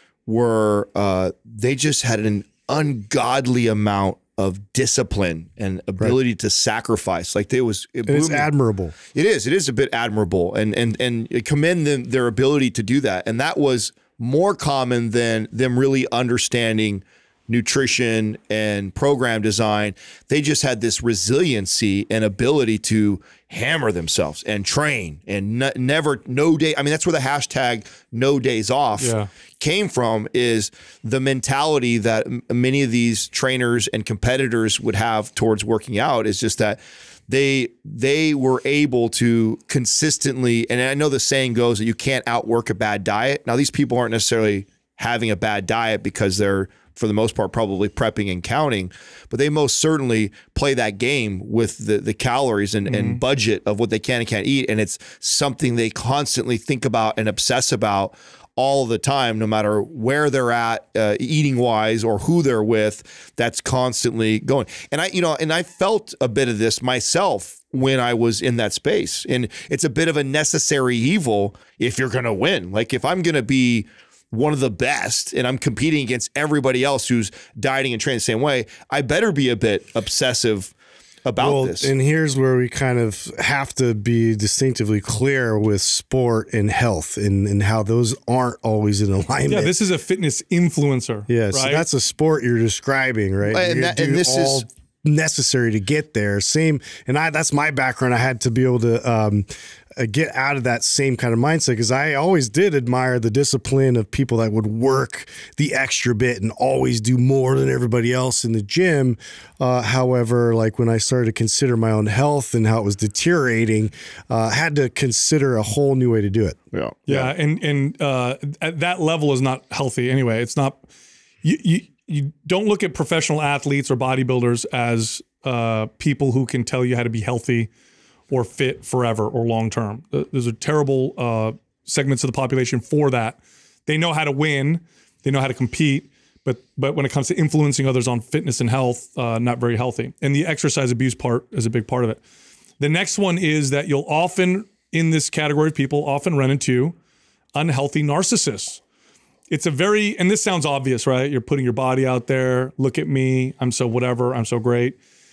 were uh, they just had an ungodly amount of discipline and ability to sacrifice. Like there was, it it's me- admirable. it is. It is a bit admirable, and and and commend them their ability to do that. And that was more common than them really understanding nutrition and program design. They just had this resiliency and ability to hammer themselves and train and n- never no day. I mean, that's where the hashtag no days off Yeah. came from is the mentality that m- many of these trainers and competitors would have towards working out is just that they they were able to consistently and I know the saying goes that you can't outwork a bad diet. Now these people aren't necessarily having a bad diet because they're for the most part probably prepping and counting, but they most certainly play that game with the the calories and, and budget of what they can and can't eat. And it's something they constantly think about and obsess about all the time, no matter where they're at, uh, eating wise, or who they're with. That's constantly going. And I, you know, and I felt a bit of this myself when I was in that space. And it's a bit of a necessary evil if you're going to win. Like if I'm going to be one of the best and I'm competing against everybody else who's dieting and training the same way, I better be a bit obsessive about Well, this. and here's where we kind of have to be distinctively clear with sport and health and, and how those aren't always in alignment. Yeah, this is a fitness influencer. Yeah, right? so that's a sport you're describing, right? And You're that- and doing this is- necessary to get there. Same, and I that's my background. I had to be able to um, get out of that same kind of mindset because I always did admire the discipline of people that would work the extra bit and always do more than everybody else in the gym. Uh, however, like when I started to consider my own health and how it was deteriorating, uh, I had to consider a whole new way to do it. Yeah. Yeah, and and uh, at that level is not healthy anyway. It's not. You you you don't look at professional athletes or bodybuilders as uh, people who can tell you how to be healthy or fit forever or long term. There's a terrible uh, segments of the population for that. They know how to win, they know how to compete, but but when it comes to influencing others on fitness and health, uh, not very healthy. And the exercise abuse part is a big part of it. The next one is that you'll often in this category of people often run into unhealthy narcissists. It's a very and this sounds obvious, right? You're putting your body out there. Look at me. I'm so whatever. I'm so great.